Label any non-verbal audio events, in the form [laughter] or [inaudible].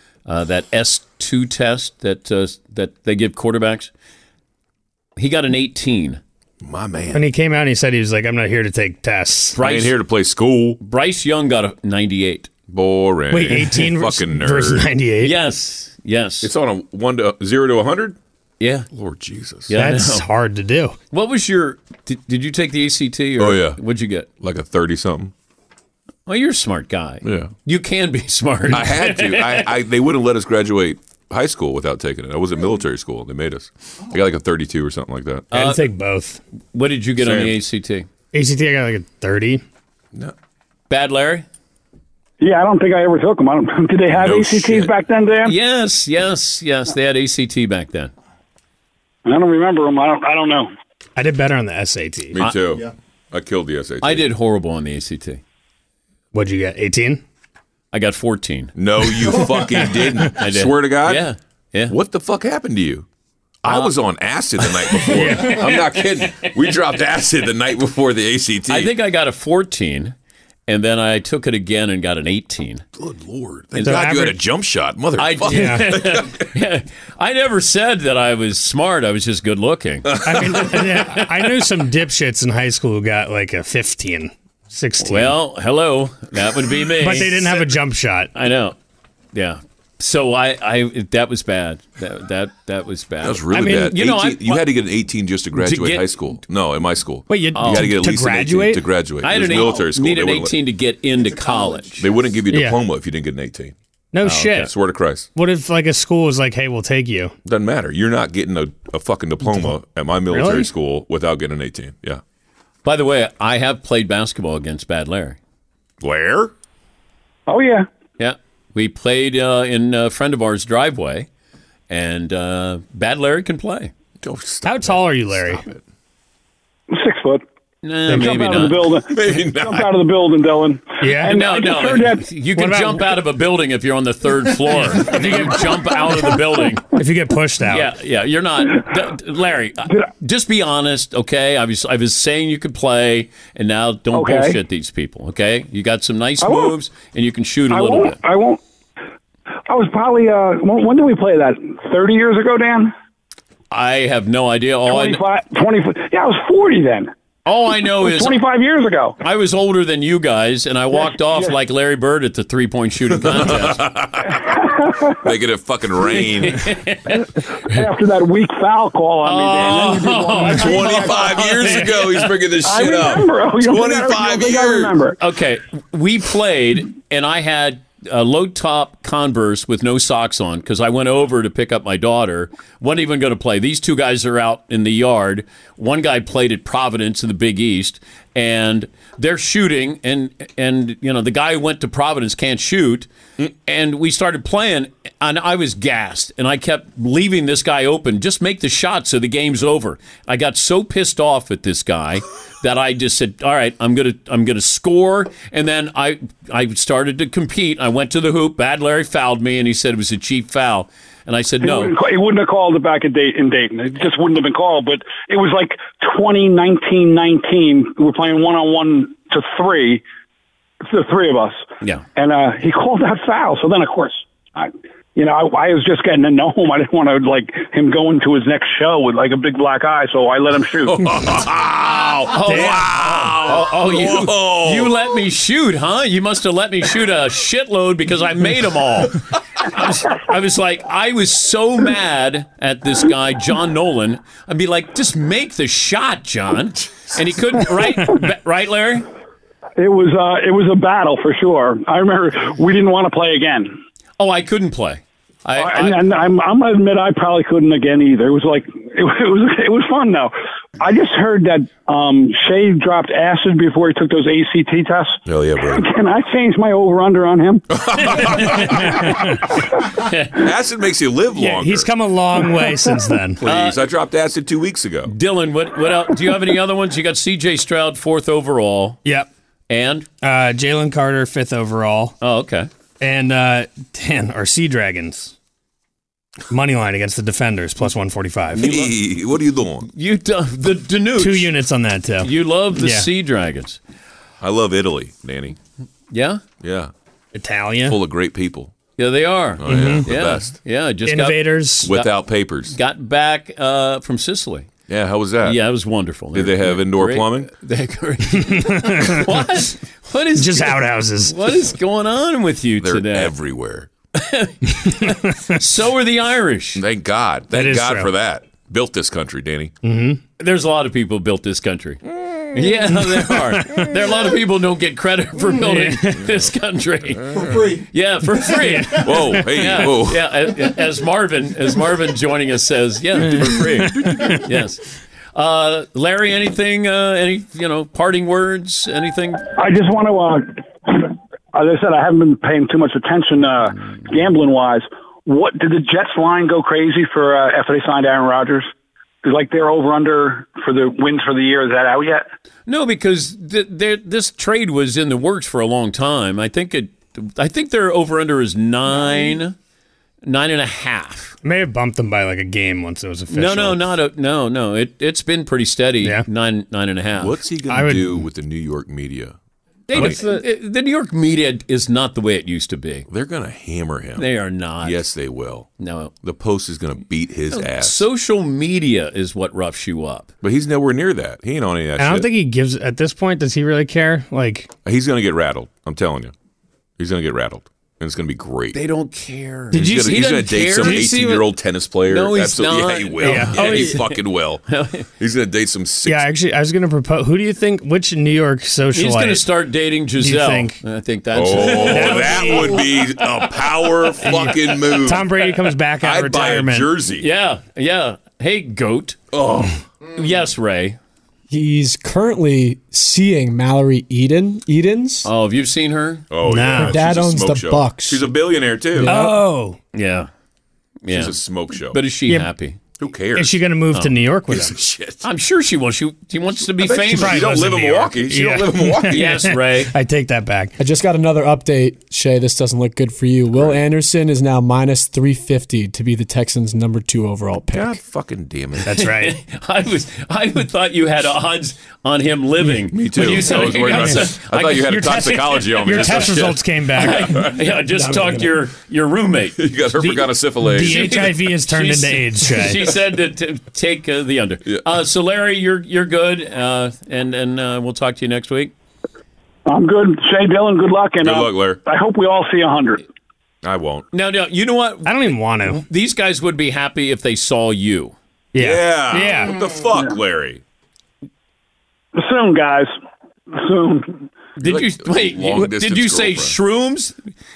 uh, that S two test that uh, that they give quarterbacks? He got an eighteen. My man. And he came out and he said he was like, "I'm not here to take tests. Bryce, here to play school. Bryce Young got a 98. Boring. Wait, 18 [laughs] vers- [laughs] versus 98? Yes. Yes. It's on a one to zero to 100? Yeah. Lord Jesus. Yeah, I That's know. hard to do." What was your? Did, did you take the ACT? Or Oh, yeah. What'd you get? Like a 30 something. Well, you're a smart guy. Yeah. You can be [laughs] smart. I had to. I, I they wouldn't let us graduate high school without taking it. I was at military school. They made us. I got like a 32 or something like that. I had to take both. Uh, What did you get on Same. the ACT? ACT, I got like a [laughs] thirty. Bad Larry? Yeah, I don't think I ever took them. I don't, [laughs] did they have No ACTs shit. back then, Dan? Yes, yes, yes. They had ACT back then. I don't remember them. I don't. I don't know. I did better on the SAT. Me too. I killed the SAT. I did horrible on the ACT. What'd you get? Eighteen. I got fourteen. No, [laughs] you fucking didn't. I did. Swear to God. Yeah. Yeah. Uh, What the fuck happened to you? I was on acid the night [laughs] before. I'm not kidding. We dropped acid the night before the ACT. I think I got a fourteen, and then I took it again and got an eighteen. Good lord! Thank So God you had a average- jump shot, I, motherfucker. [laughs] [laughs] yeah. I never said that I was smart. I was just good looking. I mean, yeah, I knew some dipshits in high school who got like a 15, 16. Well, hello. That would be me. but they didn't have a jump shot. I know. Yeah. So I, I that was bad. That that that was bad. That was really I mean, bad. You know, 18 I, you had to get an 18 just to graduate get- high school. No, in my school. Wait, you- you had to get at to least an 18 graduate? to graduate. I it had was an eight- military school. needed They wouldn't let- 18 to get into college. They wouldn't give you a Yeah. diploma if you didn't get an 18. oh, No shit. I swear to Christ. What if like a school was like, "Hey, we'll take you." Doesn't matter. You're not getting a, a fucking [laughs] diploma at my military Really? school without getting [laughs] an 18. Yeah. By the way, I have played basketball against Bad Larry. Where? Oh yeah. Yeah, we played uh, in a friend of ours' driveway, and uh, Bad Larry can play. How tall are you, Larry? Six foot. Nah, jump Eh, [laughs] maybe out of the not. [laughs] building. Maybe Jump out of the building, Dylan. Yeah. And no, I just no. heard that- You What can about- jump out of a building if you're on the third [laughs] floor. if you can jump out of the [laughs] building. If you get pushed out. Yeah, yeah. You're not, D- D- Larry. uh, Just be honest, okay? I was, I was saying you could play, and now don't Okay. bullshit these people, okay? You got some nice I won't. moves, and you can shoot a I little won't. bit. I won't. I was probably. Uh, when, when did we play that? Thirty years ago, Dan. I have no idea. All I, 25, 20 Yeah, I was forty then. all I know is Twenty-five years [laughs] ago. I was older than you guys, and I walked off yes. like Larry Bird at the three [laughs] point shooting contest. Making it fucking [laughs] rain. After that weak foul call on me, Dan. Then you did Oh, [laughs] one. 25 years ago, he's bringing this I shit up. remember. Oh, You don't think I- you don't 25 think I years. remember. okay, we played, and I had uh, low top Converse with no socks on because I went over to pick up my daughter. wasn't even going to play. These two guys are out in the yard. One guy played at Providence in the Big East, and they're shooting, and and you know the guy who went to Providence can't shoot, and we started playing, and I was gassed, and I kept leaving this guy open. Just make the shot so the game's over. I got so pissed off at this guy. that I just said, "All right, I'm gonna I'm gonna score." And then I I started to compete. I went to the hoop. Bad Larry fouled me, and he said it was a cheap foul. And I said, He "No." wouldn't, he wouldn't have called it back in Dayton. In Dayton, it just wouldn't have been called. But it was like 20, 19, 19. We were playing one on one to three, the three of us, Yeah. and uh, he called that foul. So then, of course, I, you know, I, I was just getting to know him. I didn't want to like him going to his next show with like a big black eye. So I let him [laughs] shoot. Wow. Oh, Wow. Oh, oh, you Whoa. you let me shoot, huh? You must have let me shoot a shitload because I made them all. I was, I was like, I was so mad at this guy, John Nolan. I'd be like, just make the shot, John. And he couldn't, right? Right, Larry? It was uh, it was a battle for sure. I remember we didn't want to play again. Uh, Oh, I couldn't play. I, I, and, and I'm, I'm gonna admit I probably couldn't again either. It was like it, was- [laughs] it was it was fun though. I just heard that um, Shea dropped acid before he took those ACT tests. Hell Oh, yeah, bro. Can I change my over under on him? [laughs] Acid makes you live Yeah, longer. he's come a long way since then. [laughs] Please, I dropped acid two weeks ago. Dylan, what what else? Do you have any other ones? You got C.J. Stroud fourth overall, Yep. and Uh, Jalen Carter, fifth overall, oh okay, and uh, Dan our Sea Dragons. Money line against the defenders plus 145. Hey, what are you doing? You do, the Danucci. Two units on that too. You love the Yeah. Sea Dragons. I love Italy, Danny. Yeah? Yeah. Italia. Full of great people. Yeah, they are. Oh, yeah. Mhm. The yeah. best. Yeah, just got- Mm-hmm. Innovators. Without papers. Got back uh, from Sicily. Yeah, how was that? Yeah, it was wonderful. Did they have indoor Great- plumbing? They [laughs] what? What is Just outhouses. What is going on with you They're today? everywhere. [laughs] so are the Irish. Thank God. Thank is God true. for that. Built this country, Danny. Mm. Mm-hmm. There's a lot of people who built this country. Yeah, [laughs] there [laughs] are. There are a lot of people who don't get credit for building [laughs] this country for free. Yeah, for free. Whoa, hey, yeah, whoa. Yeah, a- a- as Marvin, as Marvin joining us says, yeah, for [laughs] free. yes. Uh, Larry, anything? Uh, any you know parting words? Anything? I just want to, uh, as I said, I haven't been paying too much attention uh, gambling wise. What did the Jets line go crazy for uh, after they signed Aaron Rodgers? 'Cause, Like they're over under for the wins for the year. Is that out yet? No, because th- there- this trade was in the works for a long time. I think it. I think their over under is nine, nine and a half. May have bumped them by like a game once it was official. No, no, not a no, no. It it's been pretty steady. Yeah. Nine nine and a half. What's he going I to would- do with the New York media? They, I mean, it's the, it- the New York media is not the way it used to be. They're going to hammer him. They are not. Yes, they will. No. The Post is going to beat his ass. Oh, Social media is what roughs you up. But he's nowhere near that. He ain't on any of that I don't shit. think he gives at this point. Does he really care? Like, he's going to get rattled. I'm telling you. He's going to get rattled. And it's going to be great. They don't care. he's gonna, see- he he's gonna doesn't date care? some Did you see 18 year what- old tennis player? No, he's Absolutely. Yeah, not. he will. Yeah. Yeah, Oh, he he's- fucking [laughs] will. he's going to date some six. yeah, actually, I was going to propose. Who do you think? Which New York socialite? He's going to start dating Giselle. think? I think that's. Oh, [laughs] that would be a [laughs] [laughs] power fucking move. Tom Brady comes back out of I'd buy a retirement. jersey. Yeah, yeah. Hey, goat. Oh, yes, Ray. He's currently seeing Mallory Eden. Edens. Oh, have you seen her? Oh, Nah. yeah. Her dad She's a owns smoke the show. Bucks. She's a billionaire, too. Oh, yeah. Yeah. She's a smoke show. But is she Yeah. happy? Oh. Who cares? Is she gonna move to New York with him? Shit. I'm sure she will. She she wants to be I bet she- famous. she don't live in Milwaukee. She don't live in Milwaukee. [laughs] yes, Ray. I take that back. I just got another update, Shay. This doesn't look good for you. Will Anderson is now minus 350 to be the Texans' number two overall pick. God fucking damn it. That's right. [laughs] I was I would thought you had odds on him living. Me too. When you said- I was worried [laughs] about that. I thought you had a your test- toxicology on me. Your That's test no shit. results came back. I- [laughs] yeah, I just talked to your your roommate. [laughs] you got her for gonosyphilis. The [laughs] HIV has turned She into s- AIDS, Shay. [laughs] She said to, to take uh, the under. Uh, so Larry, you're you're good, uh, and and uh, we'll talk to you next week. I'm good. Shay Dillon, good luck. And, Good uh, luck, Larry. I hope we all see 100. I won't. No, no, you know what? I don't even want to. These guys would be happy if they saw you. Yeah. Yeah. What the fuck, Larry? Soon, guys. Soon. Did you wait? you- Did you say shrooms?